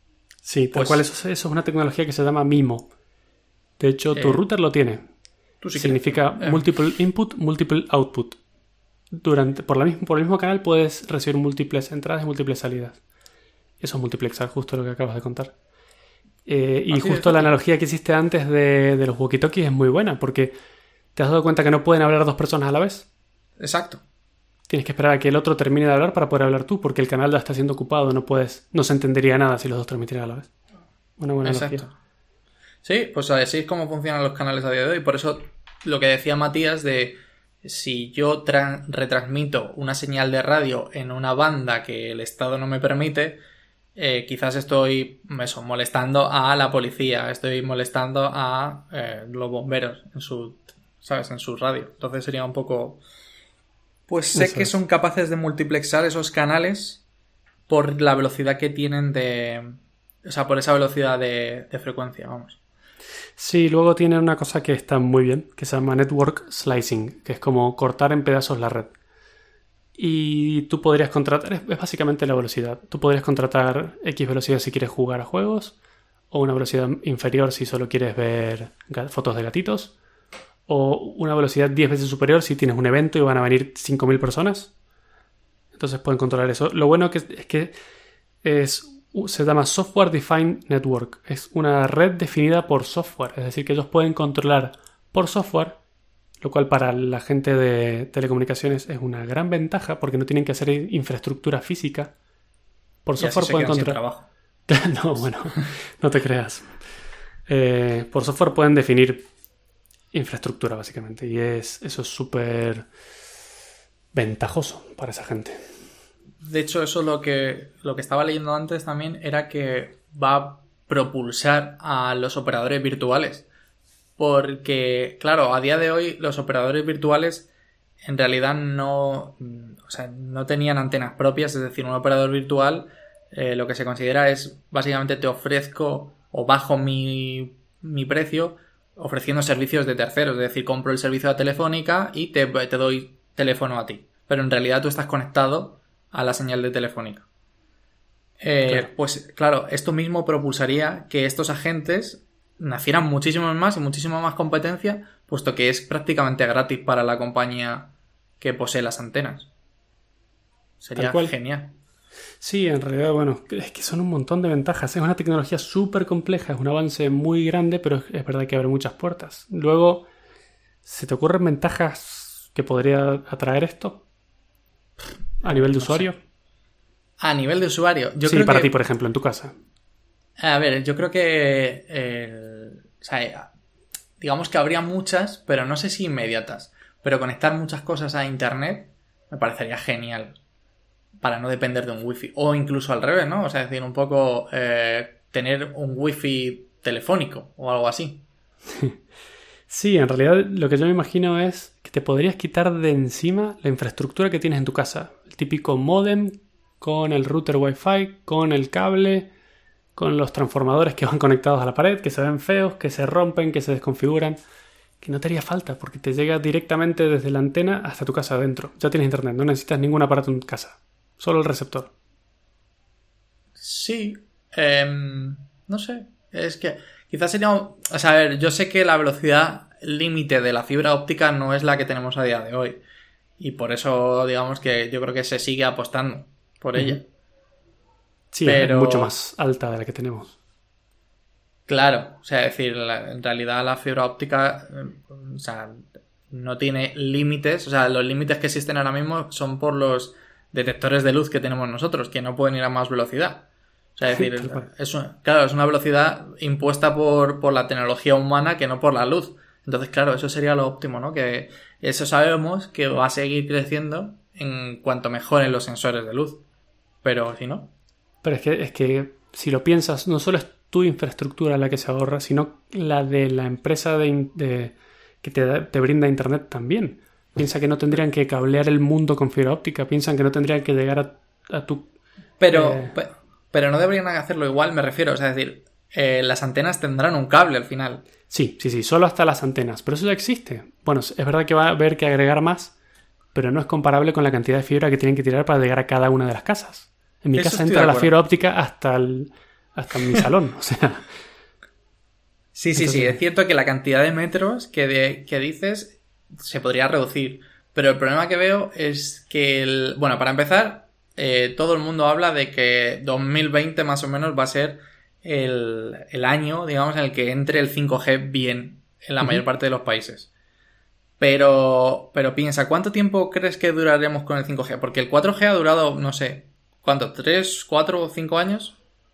Sí, tal Pues- cual, eso, es- eso es una tecnología que se llama MIMO. De hecho, tu Eh, router lo tiene. Tú sí que- Significa eh. multiple input, multiple output. Durante, por, la misma, por el mismo canal puedes recibir múltiples entradas y múltiples salidas. Eso es multiplexar, justo lo que acabas de contar. Eh, y justo la analogía que hiciste antes de, de los walkie-talkies es muy buena, porque te has dado cuenta que no pueden hablar dos personas a la vez. Exacto. Tienes que esperar a que el otro termine de hablar para poder hablar tú, porque el canal ya está siendo ocupado, no puedes, no se entendería nada si los dos transmitieran a la vez. Una buena Exacto. analogía. Sí, pues así es como funcionan los canales a día de hoy. Por eso lo que decía Matías de si yo tra- retransmito una señal de radio en una banda que el Estado no me permite, eh, quizás estoy eso, molestando a la policía, estoy molestando a eh, los bomberos en su, ¿sabes? En su radio. Entonces sería un poco... Pues sé Eso que es. son capaces de multiplexar esos canales por la velocidad que tienen de... O sea, por esa velocidad de, de frecuencia, vamos. Sí, luego tiene una cosa que está muy bien, que se llama Network Slicing, que es como cortar en pedazos la red. Y tú podrías contratar, es, es básicamente la velocidad. Tú podrías contratar X velocidad si quieres jugar a juegos, o una velocidad inferior si solo quieres ver fotos de gatitos, o una velocidad 10 veces superior si tienes un evento y van a venir 5.000 personas. Entonces pueden controlar eso. Lo bueno que es, es que es, se llama Software Defined Network. Es una red definida por software. Es decir, que ellos pueden controlar por software lo cual para la gente de telecomunicaciones es una gran ventaja porque no tienen que hacer infraestructura física. Por software pueden controlar. no, bueno, no te creas. Eh, por software pueden definir infraestructura, básicamente. Y es, eso es súper ventajoso para esa gente. De hecho, eso lo que, lo que estaba leyendo antes también era que va a propulsar a los operadores virtuales. Porque, claro, a día de hoy los operadores virtuales en realidad no, o sea, no tenían antenas propias, es decir, un operador virtual eh, lo que se considera es básicamente te ofrezco o bajo mi, mi precio ofreciendo servicios de terceros, es decir, compro el servicio de telefónica y te, te doy teléfono a ti. Pero en realidad tú estás conectado a la señal de telefónica. Eh, pues claro, esto mismo propulsaría que estos agentes nacieran muchísimo más y muchísima más competencia, puesto que es prácticamente gratis para la compañía que posee las antenas. Sería genial. Sí, en realidad, bueno, es que son un montón de ventajas. Es una tecnología súper compleja, es un avance muy grande, pero es verdad que abre muchas puertas. Luego, ¿se te ocurren ventajas que podría atraer esto? A nivel de usuario. A nivel de usuario. Yo sí, para ti, por ejemplo, en tu casa. A ver, yo creo que. Eh, o sea, digamos que habría muchas, pero no sé si inmediatas. Pero conectar muchas cosas a internet me parecería genial para no depender de un wifi. O incluso al revés, ¿no? O sea, decir, un poco eh, tener un wifi telefónico o algo así. Sí, en realidad lo que yo me imagino es que te podrías quitar de encima la infraestructura que tienes en tu casa. El típico modem con el router wifi, con el cable, con los transformadores que van conectados a la pared, que se ven feos, que se rompen, que se desconfiguran. Que no te haría falta porque te llega directamente desde la antena hasta tu casa adentro. Ya tienes internet, no necesitas ningún aparato en casa. Solo el receptor. Sí. Em, no sé. Es que quizás sería... O sea, a ver, yo sé que la velocidad límite de la fibra óptica no es la que tenemos a día de hoy. Y por eso, digamos que yo creo que se sigue apostando por ella. Sí, Pero... es mucho más alta de la que tenemos. Claro, o sea, es decir, en realidad la fibra óptica, em, o sea, no tiene límites, o sea, los límites que existen ahora mismo son por los detectores de luz que tenemos nosotros, que no pueden ir a más velocidad. O sea, es decir, es, claro, es una velocidad impuesta por, por la tecnología humana que no por la luz. Entonces, claro, eso sería lo óptimo, ¿no? Que eso sabemos que va a seguir creciendo en cuanto mejoren los sensores de luz. Pero si no. Pero es que, es que si lo piensas, no solo es tu infraestructura la que se ahorra, sino la de la empresa de, que te, te, brinda Internet también. Piensa que no tendrían que cablear el mundo con fibra óptica, piensan que no tendrían que llegar a, tu... Pero, eh, pero no deberían hacerlo igual, me refiero, o sea, es decir, eh, las antenas tendrán un cable al final. Sí, sí, sí, solo hasta las antenas, pero eso ya existe. Bueno, es verdad que va a haber que agregar más, pero no es comparable con la cantidad de fibra que tienen que tirar para llegar a cada una de las casas. En mi casa entra la fibra óptica hasta, el, hasta mi salón, o sea... Sí, sí, sí, es cierto que la cantidad de metros que, que dices se podría reducir. Pero el problema que veo es que, el, bueno, para empezar, eh, todo el mundo habla de que 2020 más o menos va a ser el, el año, digamos, en el que entre el 5G bien en la mayor parte de los países. Pero, pero piensa, ¿cuánto tiempo crees que duraremos con el 5G? Porque el 4G ha durado, no sé, ¿cuánto? ¿3, 4 o 5 años?